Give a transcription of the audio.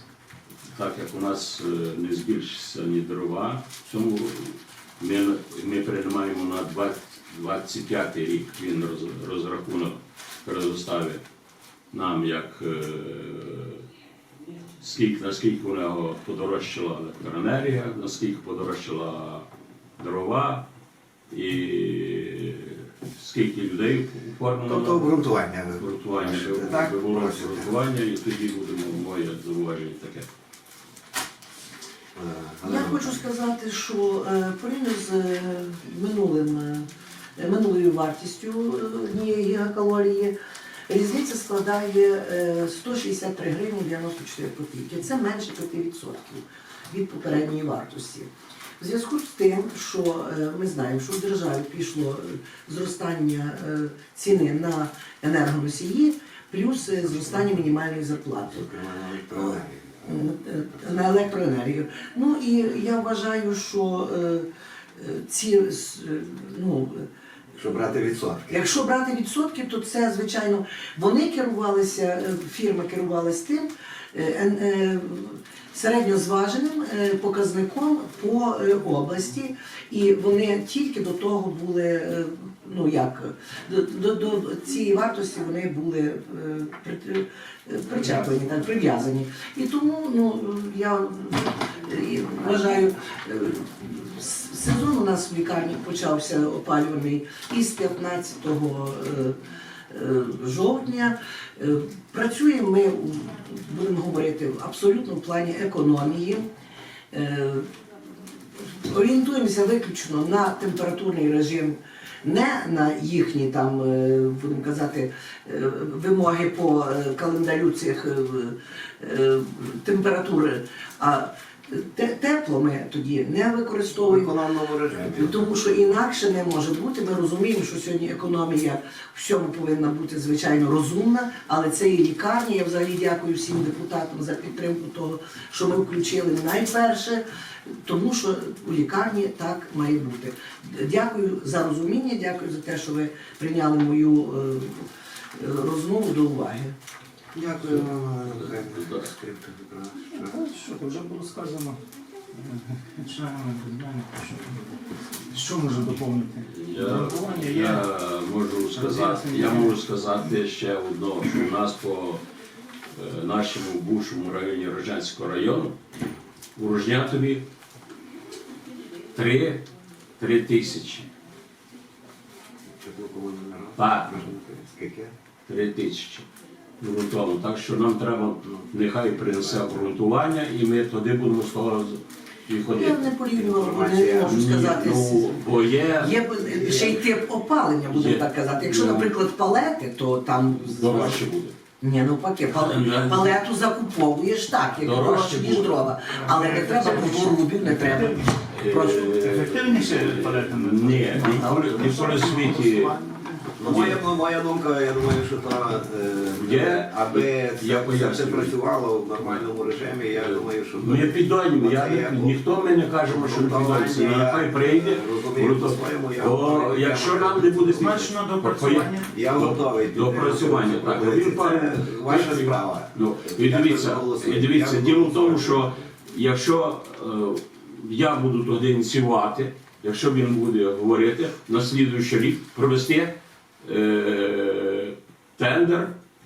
Так як у нас е, не збільшиться ні дрова, в цьому ми, ми приймаємо на 20 25 рік він роз- розрахунок предоставить нам, як е, скільки, наскільки у нього подорожчала електроенергія, наскільки подорожчала дрова і скільки людей оформлено Тобто обґрунтування. обґрунтування, так? було Просите. обґрунтування, і тоді будемо моє зауваження таке. Е, Я хочу сказати, що е, порівняно з е, минулим, е, минулою вартістю е, однієї гігакалорії, різниця складає е, 163 гривні 94 копійки. Це менше 5% від попередньої вартості. В зв'язку з тим, що е, ми знаємо, що в державі пішло е, зростання е, ціни на енергоносії, плюс зростання мінімальної зарплати на електроенергію. Ну і я вважаю, що ці ну, Якщо брати відсотки. якщо брати відсотки, то це звичайно вони керувалися, фірми керувалися тим середньозваженим е, показником по е, області, і вони тільки до того були. е, Ну як до, до, до цієї вартості вони були при- причеплені, так, прив'язані. І тому ну, я вважаю, сезон у нас в лікарні почався опалюваний із 15 е, е, жовтня. Е, Працюємо ми, будемо говорити, абсолютно в плані економії. Е, Орієнтуємося виключно на температурний режим, не на їхні там, е, будемо казати, е, вимоги по е, календарю цих е, е, температури, а те- тепло ми тоді не використовуємо. Тому що інакше не може бути. Ми розуміємо, що сьогодні економія всьому повинна бути звичайно розумна, але це і лікарня. Я взагалі дякую всім депутатам за підтримку того, що ми включили найперше, тому що у лікарні так має бути. Дякую за розуміння, дякую за те, що ви прийняли мою е, е, розмову до уваги. Дякую вам. Скрипка Що? Ну, вже було сказано членами що, що може доповнити? Я, є. я можу сказати, я можу сказати ще одно, що у нас по е, нашому бувшому районі Рожанського району у Рожнятові три, три тисячі. Так. Три тисячі. Ґрунтовно. Так що нам треба, нехай принесе обґрунтування, і ми туди будемо з того і Я не порівнювала, бо не можу сказати. Ну, бо є Є б- ще й тип опалення, будемо Є. так казати. Якщо, Ну. наприклад, палети, то там дорожче буде. Ні, навпаки, пале- палету закуповуєш так, як Дорожче дорожче, ніж буде. дрова. Але не треба порубів, не треба. Прошу. Е, Ефективніше палети не Ні, ніколи, ніколи в світі. Ну, моя, ну, моя думка, я думаю, що то, е, Є. аби Я це, це, пояснюю. працювало в нормальному режимі, я думаю, що Ми піддоїмо, я Оце не, є ніхто ми не кажемо, що не піддоїмо. Нехай прийде. Розумію, Бо, по-своєму, я бо говорю, якщо я- нам не буде Смачно по- допрацювання. Я готовий. до підтримати працювання, цю так. пропозицію. Він пан- Це ваша справа. Ну, і Я дивіться, проголосую. і дивіться, Я діло в тому, що якщо е, я буду туди ініціювати, якщо він буде говорити, на слідуючий рік провести е, тендер,